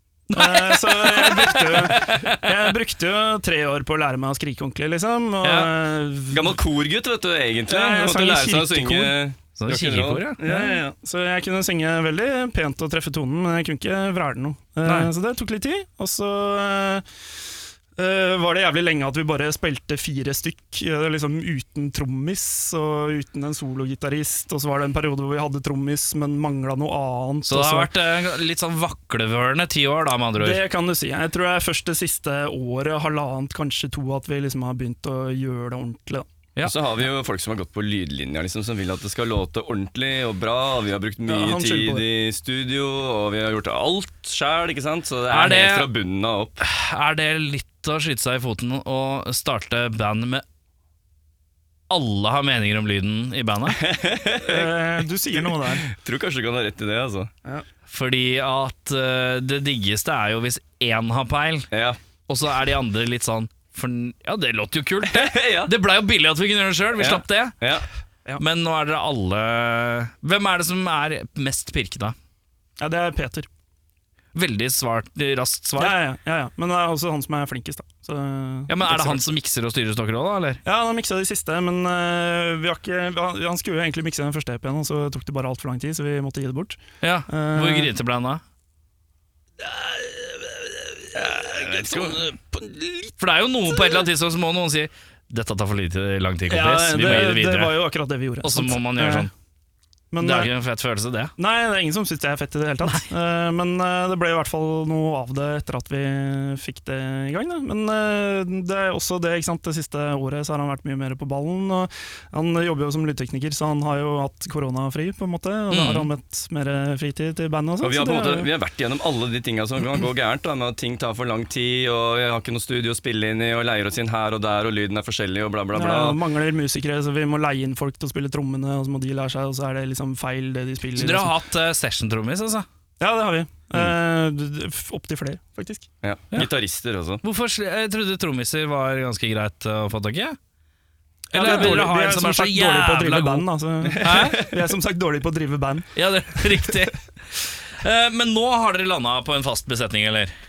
Eh, så jeg brukte, jo, jeg brukte jo tre år på å lære meg å skrike ordentlig, liksom. Og, eh, Gammel korgutt, vet du, egentlig. Ja, jeg Han Måtte sang i lære seg å synge kirkekor. Sånn rock and kirkekor, roll. ja. Ja, ja, ja. Så jeg kunne synge veldig pent og treffe tonen, men jeg kunne ikke vræle noe. Eh, Nei. så det tok litt tid. Og så eh, eh, var det jævlig lenge at vi bare spilte fire stykk, eh, liksom uten trommis og uten en sologitarist. Og så var det en periode hvor vi hadde trommis, men mangla noe annet. Så det og har vært eh, litt sånn vaklevørende ti år, da, med andre ord. det kan du si. Jeg tror det er først det siste året, halvannet, kanskje to, at vi liksom har begynt å gjøre det ordentlig. Da. Ja. Så har vi jo folk som har gått på lydlinja, liksom, som vil at det skal låte ordentlig og bra. og Vi har brukt Ja, mye han skylder på tid i studio, og vi har gjort alt sjæl, ikke sant. Så det er, Er det- helt fra bunnen av opp. Er det litt å skyte seg i foten å starte band med alle har meninger om lyden i bandet? Eh, du sier noe der. Tror kanskje du kan ha rett i det, altså. Fordi at eh, det diggeste er jo hvis én har peil, Ja. og så er de andre litt sånn for, Ja, det låter jo kult. ja. Det blei jo billig at vi kunne gjøre det sjøl, vi Ja. slapp det. ja. Men nå er dere alle Hvem er det som er mest pirkete? Ja, det er Peter. Veldig svart, eh, raskt Ja, svar. ja, ja, ja. Men det er også han som er flinkest, da. Så, Ja, men Er det han som mikser og styrer stokker òg, da? eller? Ja, han har miksa de siste, men eh, vi har ikke, vi har- han skulle jo egentlig mikse den første EP-en, og så tok det bare altfor lang tid, så vi måtte gi det bort. Ja, Eh, Hvor grinete ble han da? For det er jo noe på et eller annet tidspunkt så må noen si 'Dette tar for lite lang tid, kompis. Vi må gi det det, det videre'. var jo akkurat det vi gjorde. Og så sant? må man gjøre Eh, sånn. Men, Det er eh, ikke en fet følelse, det. Nei, det er ingen som syns det er fett i det hele tatt. Eh, men eh, det ble i hvert fall noe av det etter at vi fikk det i gang. Da. Men eh, det er også det, ikke sant. Det siste året så har han vært mye mer på ballen. Og han jobber jo som lydtekniker, så han har jo hatt koronafri, på en måte. Og da Mm. har han mett mer fritid til bandet Og og sånt. vi har, så på en det er måte, jo- vi har vært gjennom alle de tinga som kan gå gærent. Da, med at Ting tar for lang tid, og jeg har ikke noe studio å spille inn i, og leier oss inn her og der, og lyden er forskjellig, og bla, bla, bla. Ja, mangler musikere, så vi må leie inn folk til å spille trommene, og så må de lære seg, og så er det liksom feil det de spiller. Så dere og har hatt uh, session-trommis, altså? sånn. Ja, det har vi. Mm. Opptil flere, faktisk. Ja. Gitarister også. Hvorfor, sli- jeg trodde trommiser var ganske greit eh, å få tak i. Ja, Eller det er vil dere dårlig- ha vi en er som som er så sagt dårlige på å jævla drive god? band. da, så- Hæ? Vi er som sagt dårlige på å drive band. Ja, det er riktig. Eh, Men nå har dere landa på en fast besetning, eller?